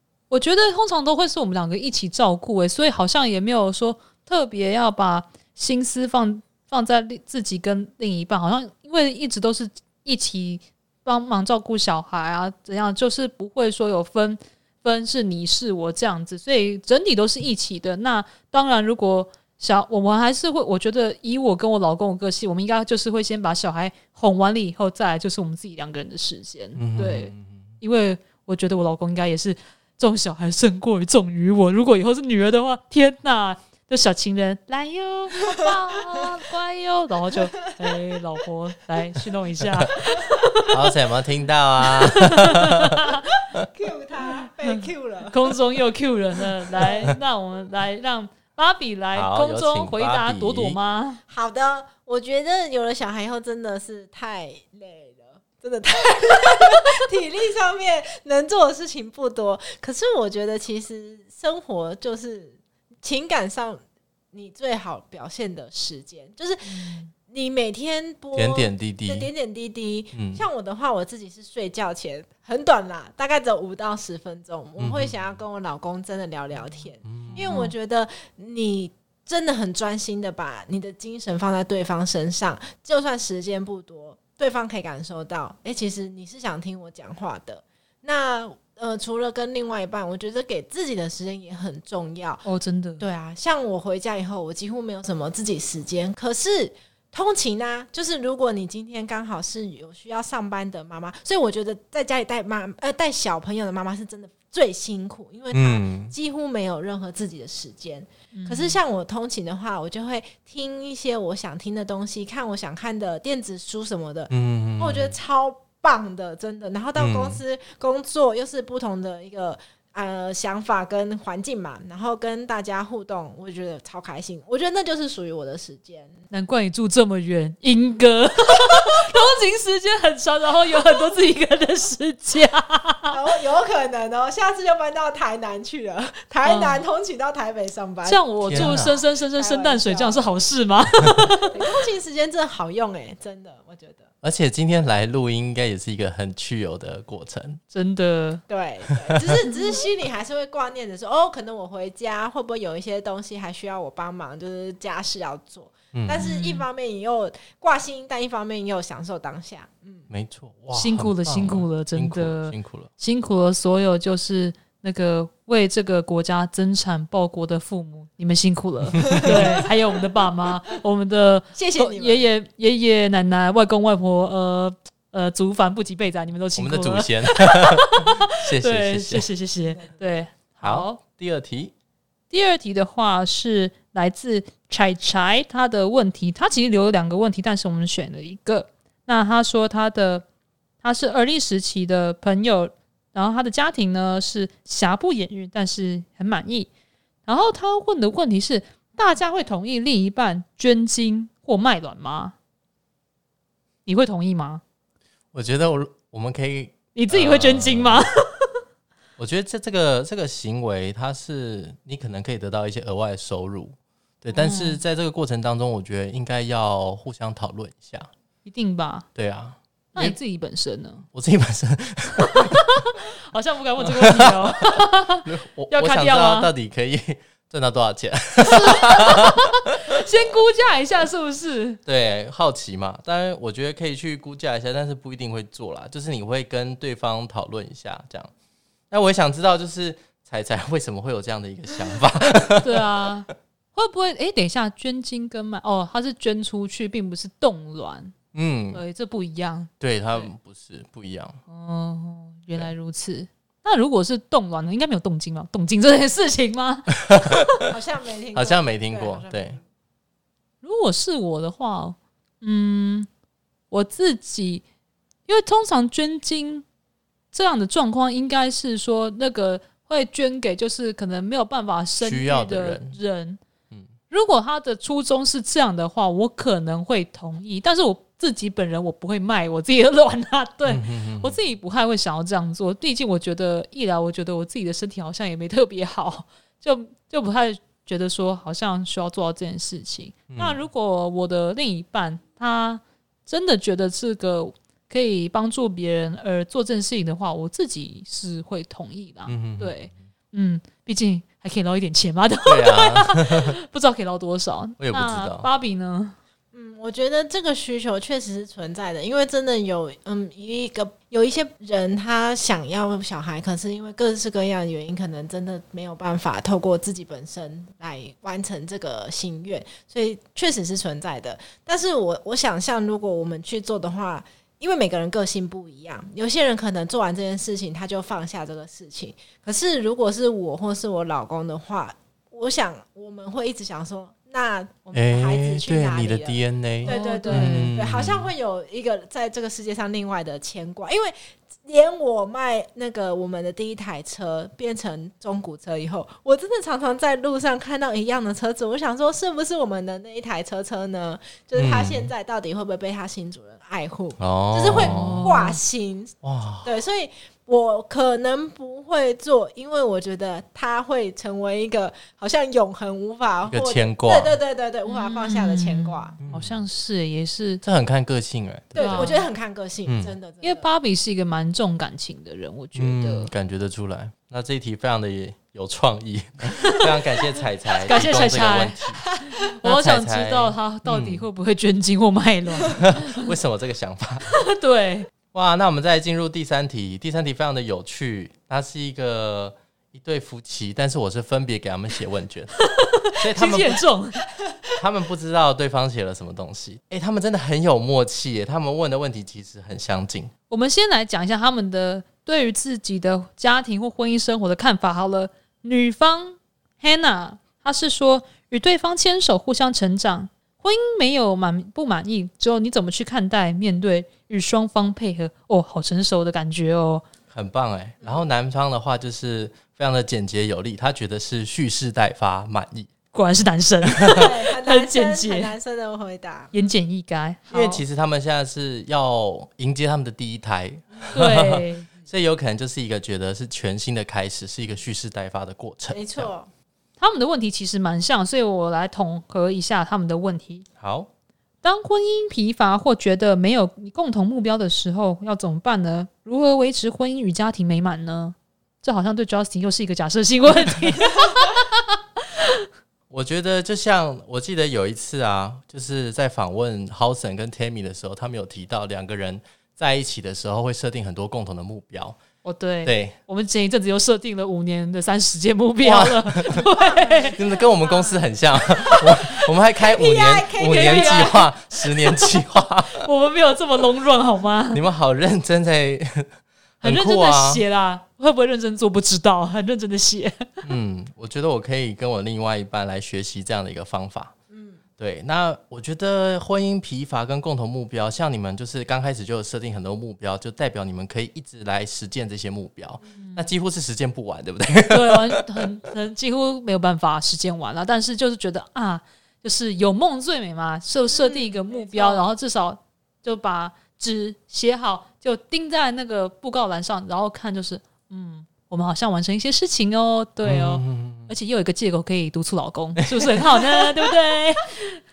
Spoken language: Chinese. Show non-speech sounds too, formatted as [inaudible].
我觉得通常都会是我们两个一起照顾，诶，所以好像也没有说特别要把心思放放在另自己跟另一半，好像因为一直都是一起帮忙照顾小孩啊，怎样，就是不会说有分分是你是我这样子，所以整体都是一起的。那当然，如果小我们还是会，我觉得以我跟我老公的个性，我们应该就是会先把小孩哄完了以后，再来就是我们自己两个人的时间。嗯对，因为我觉得我老公应该也是重小孩胜过于重于我。如果以后是女儿的话，天哪！就小情人来哟，抱 [laughs] 抱乖哟，然后就哎、老婆来去弄一下，好，有没有听 [laughs] 到啊？ Q [laughs] 她，被 Q 了。空中又 Q 人了，来，那我们来让芭比来好空有请中回芭答比朵朵妈。好的，我觉得有了小孩以后真的是太累了，真的 [laughs] 太累了，体力上面能做的事情不多。可是我觉得其实生活就是情感上你最好表现的时间，就是你每天播点点滴对滴，点点滴滴。嗯，像我的话，我自己是睡觉前很短啦，大概只有五到十分钟，我嗯会想要跟我老公真的聊聊天，因为我觉得你。真的很专心的把你的精神放在对方身上，就算时间不多，对方可以感受到，诶、其实你是想听我讲话的。那呃，除了跟另外一半，我觉得给自己的时间也很重要。哦，真的，对啊，像我回家以后，我几乎没有什么自己时间。可是通勤呢、就是如果你今天刚好是有需要上班的妈妈，所以我觉得在家里带妈呃带小朋友的妈妈是真的最辛苦，因为她嗯，几乎没有任何自己的时间。嗯可是像我通勤的话，我就会听一些我想听的东西，看我想看的电子书什么的，嗯，我觉得超棒的，真的。然后到公司工作又是不同的一个呃想法跟环境嘛，然后跟大家互动，我觉得超开心。我觉得那就是属于我的时间。难怪你住这么远，英 [laughs] 哥，通勤时间很长，然后有很多自己一个人的时间。然后有可能哦，下次就搬到台南去了，台南通勤到台北上班，像我天住啊深深深深深淡水，这样是好事吗？对通勤时间真的好用哎，真的，我觉得。而且今天来录音，应该也是一个很去油的过程。真的，对，对只是只是心里还是会挂念着说，哦，可能我回家会不会有一些东西还需要我帮忙，就是家事要做。嗯但是一方面也有挂心，但一方面也有享受当下。嗯，没错，哇，辛苦了很棒啊辛苦了真辛苦的辛苦了。辛苦了所有就是那个为这个国家增产报国的父母，你们辛 [laughs] 苦了。对，还有我们的爸妈，我们的哦谢谢你们。爷爷、爷爷奶奶、外公外婆，呃呃，祖反不及辈仔，你们都我辛们苦的了。祖 [laughs] 先，谢对，谢谢谢谢。谢谢谢，对，好。第二题，第二题的话是来自柴柴他的问题，他其实留了两个问题，但是我们选了一个。那他说他的他是而立时期的朋友，然后他的家庭呢是瑕不掩瑜，但是很满意。然后他问的问题是：大家会同意另一半捐精或卖卵吗？你会同意吗？我觉得我我们可以，你自己会捐精吗？我觉得这这个这个行为，它是你可能可以得到一些额外的收入，对。但嗯是在这个过程当中，我觉得应该要互相讨论一下，一定吧？对啊。那你自己本身呢？我自己本身，好像不敢问这个问题哦。我 [laughs] 要我砍想知掉吗道到底可以赚到多少钱， [laughs] 先估价一下是不是？对，好奇嘛。当然，我觉得可以去估价一下，但是不一定会做啦。就是你会跟对方讨论一下，这样。那我也想知道，就是彩彩为什么会有这样的一个想法？ [laughs] 对啊，会不会？诶，等一下，捐精跟卖哦，它是捐出去，并不是冻卵，嗯，对，这不一样。对，他们对不是不一样。哦，原来如此。那如果是冻卵呢？应该没有动精吧？动精这件事情吗？好像没听过，好像没听过好像没，对，如果是我的话，嗯，我自己，因为通常捐精这样的状况，应该是说那个会捐给就是可能没有办法生需育要的的人人。嗯如果他的初衷是这样的话，我可能会同意，但是我自己本人我不会卖我自己的卵啊， [laughs] 对。嗯哼哼我自己不太会想要这样做，毕竟我觉得一来，我觉得我自己的身体好像也没特别好，就就不太觉得说好像需要做到这件事情。嗯那如果我的另一半他真的觉得这个可以帮助别人而做这件事情的话，我自己是会同意啦。嗯哼哼对，嗯，毕竟还可以捞一点钱嘛，但对 [laughs] 啊，不知道可以捞多少。我也不知那道芭比呢？嗯，我觉得这个需求确实是存在的，因为真的有，嗯，一个有一些人他想要小孩，可是因为各式各样的原因，可能真的没有办法透过自己本身来完成这个心愿，所以确实是存在的。但是我我想象，如果我们去做的话，因为每个人个性不一样，有些人可能做完这件事情他就放下这个事情，可是如果是我或是我老公的话，我想我们会一直想说，那我们的孩子去哎对哪里你了？的 DNA，对对对、嗯对，好像会有一个在这个世界上另外的牵挂，因为连我卖那个我们的第一台车变成中古车以后，我真的常常在路上看到一样的车子，我想说是不是我们的那一台车车呢？就是它嗯现在到底会不会被它新主人爱护？哦，就是会挂心，哇，对，所以我可能不会做，因为我觉得它会成为一个好像永恒无法一个或牵挂对，对对对对无法放下的牵挂。嗯好像是也是这很看个性哎，对，对啊我觉得很看个性，嗯真的，真因的为芭比是一个蛮重感情的人，我觉得。嗯，感觉得出来。那这一题非常的有创意， [laughs] 非常感谢 [laughs] 彩彩，感谢彩彩个问题。我那嗯好想彩知彩道他到底会不会捐精或卖卵。 [laughs] 为什么这个想法？ [laughs] 对，哇，那我们再进入第三题，第三题非常的有趣，它是一个一对夫妻，但是我是分别给他们写问卷，所以他心们机很重。他们不知道对方写了什么东西。哎、他们真的很有默契耶，他们问的问题其实很相近。我们先来讲一下他们的对于自己的家庭或婚姻生活的看法。好了，女方 Hannah，她是说与对方牵手，互相成长。婚姻没有满不满意，只有你怎么去看待、面对与双方配合。哦，好成熟的感觉哦。很棒哎，然后男方的话就是非常的简洁有力，他觉得是蓄势待发，满意。果然是男生，对很很男简生洁很男生的回 [laughs] 答。言简意赅。因为好其实他们现在是要迎接他们的第一胎，对，所以有可能就是一个觉得是全新的开始，是一个蓄势待发的过程。没 [laughs] 这样，错，他们的问题其实蛮像，所以我来统合一下他们的问题。好，当婚姻疲乏或觉得没有共同目标的时候，要怎么办呢？如何维持婚姻与家庭美满呢？这好像对 Justin 又是一个假设性问题。我觉得就像我记得有一次啊，就是在访问 Housen 跟 Tammy 的时候，他们有提到两个人在一起的时候会设定很多共同的目标。 [laughs] 哦，对，对，我们前一阵子又设定了五年的三十届目标了，对，真的跟我们公司 [laughs] 很像。我我们还开五年 KPI 五年计划、十年计 [laughs] 划，我们没有这么笼软好吗？你们好认真在，很认酷真的啊。写啦，会不会认真做不知道，很认真的写。嗯，我觉得我可以跟我另外一半来学习这样的一个方法。嗯，对。那我觉得婚姻疲乏跟共同目标，像你们就是刚开始就有设定很多目标，就代表你们可以一直来实践这些目标，嗯那几乎是实践不完，对不 [laughs] 对？对，完很 [laughs] 很几乎没有办法实践完了，但是就是觉得啊，就是有梦最美嘛，设设定一个目标，嗯没错然后至少就把纸写好，就钉在那个布告栏上，然后看就是嗯，我们好像完成一些事情哦，对哦，而且又有一个借口可以督促老公，是不是很好呢？ [laughs] 对不对？